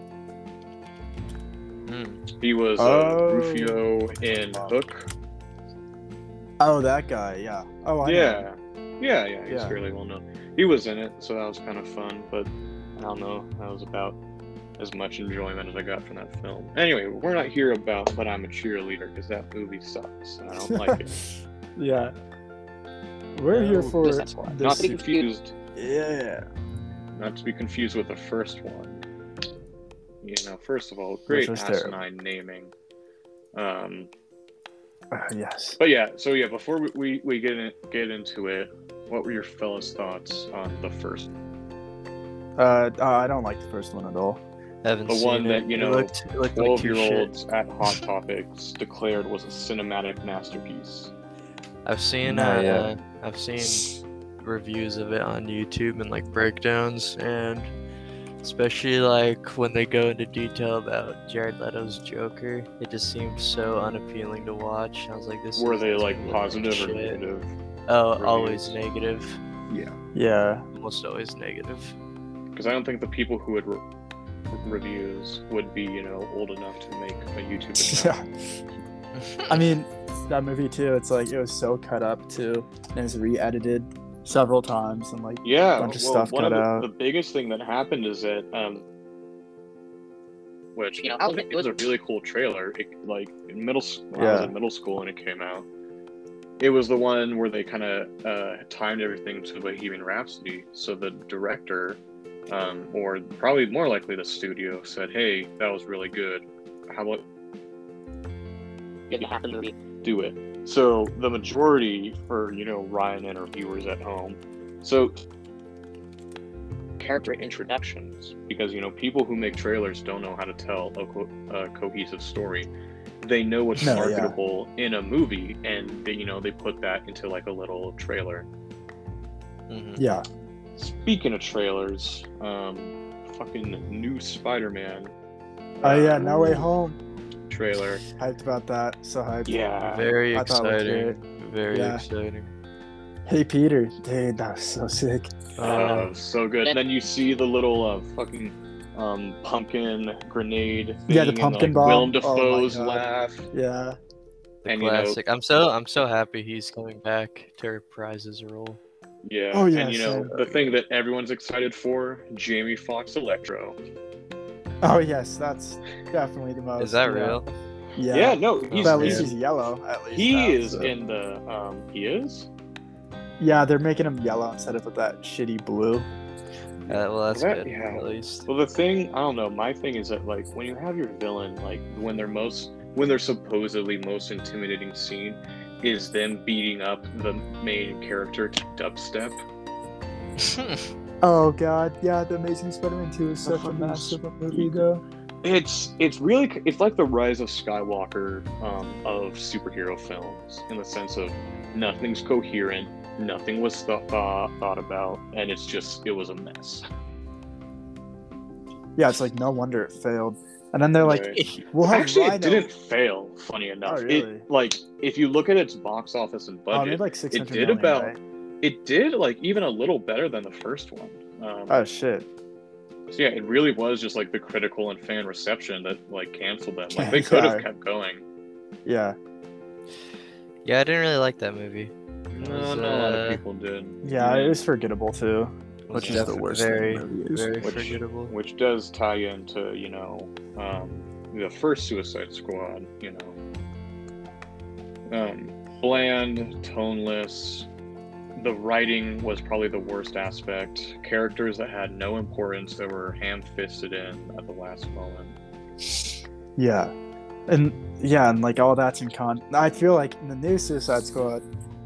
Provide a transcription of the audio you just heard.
Mm. He was uh, Oh. Rufio in Wow. Hook. Oh, that guy. Yeah. Oh, I know. Yeah, yeah, yeah. He's Yeah. fairly well known. He was in it, so that was kind of fun. But I don't know. That was about as much enjoyment as I got from that film. Anyway, we're not here about "But I'm a Cheerleader" because that movie sucks. And I don't like it. Yeah. We're No, here for this is why. Not this. to be confused. Yeah. Not to be confused with the first one. You know, first of all, great was terrible. asinine naming. Um, Uh, yes. But yeah, so yeah, before we, we, we get in, get into it, what were your fellas' thoughts on the first? Uh, uh, I don't like the first one at all. Haven't The seen one it. that, you It know, looked, it looked like your shit. Twelve-year-olds at Hot Topics declared was a cinematic masterpiece. I've seen Not uh, yet. I've seen reviews of it on YouTube and like breakdowns and especially like when they go into detail about Jared Leto's Joker, it just seemed so unappealing to watch. I was like, this. Were is- they this like movie looks positive or shit. negative? Oh, reviews? always negative. Yeah. Almost always negative. Because I don't think the people who would re- reviews would be you know old enough to make a YouTube account. Yeah. I mean, that movie too. It's like it was so cut up too, and it was re-edited several times, and like Yeah, Bunch of well, stuff one cut of the, out. the biggest thing that happened is that, um, which You know, I was- it it was a was- really cool trailer. It, like in middle, s- when I was Yeah. in middle school when it came out, it was the one where they kind of uh, timed everything to Bohemian Rhapsody. So the director, um, or probably more likely the studio, said, "Hey, that was really good. How about Get half the movie. do it. So the majority for you know Ryan and our viewers at home. So character introductions because you know people who make trailers don't know how to tell a co- a cohesive story. They know what's No, yeah. marketable in a movie, and they, you know they put that into like a little trailer. Mhm. yeah. Speaking of trailers, um, fucking new Spider-Man. Oh yeah, No Way uh, Home. trailer. Hyped about that. So hyped. Yeah, Very I thought it looked exciting. Very Yeah. exciting. Hey Peter, dude, that was so sick. Uh, so good. And then you see the little uh, fucking um, pumpkin grenade. Yeah, the thing and, pumpkin like, bomb. Willem Oh my Dafoe's God. laugh. Yeah. The And, you know- classic. I'm so I'm so happy he's coming back to reprise his role. Yeah. Oh, yeah, And you know same. the thing that everyone's excited for: Jamie Foxx Electro. Oh yes, that's definitely the most. Is that you know. real? Yeah. Yeah. no, he's but at least yeah. he's yellow. At least he now, is so- in the um he is Yeah, they're making him yellow instead of with that shitty blue. Uh, well, that's That- good. yeah. At least. well the thing i don't know my thing is that like when you have your villain like when they're most when they're supposedly most intimidating scene is them beating up the main character to dubstep Oh god, yeah, The Amazing Spider-Man 2 is such a fucking massive movie though. it's it's really c- it's like the rise of skywalker um, of superhero films in the sense of nothing's coherent nothing was th- thought, thought about and it's just it was a mess Yeah, it's like no wonder it failed. And then they're like, Right. we'll have Actually, Rhino. it didn't fail. Funny enough, Oh, really? it like if you look at its box office and Oh, it budget, made like six it hundred did million. about- right? it did like even a little better than the first one. Um, Oh shit. so yeah, it really was just like the critical and fan reception that like canceled that. Like they could have Sorry. kept going. Yeah. Yeah, I didn't really like that movie. It No, was, not a lot uh, of people did. Yeah, it was forgettable too. it was Which is the def- worst Very, of the movies. very Which- forgettable. which does tie into you know um, the first Suicide Squad. You know, um, bland, toneless. The writing was probably the worst aspect. Characters that had no importance that were ham-fisted in at the last moment. Yeah. And yeah, and like all that's in con I feel like in the new Suicide Squad,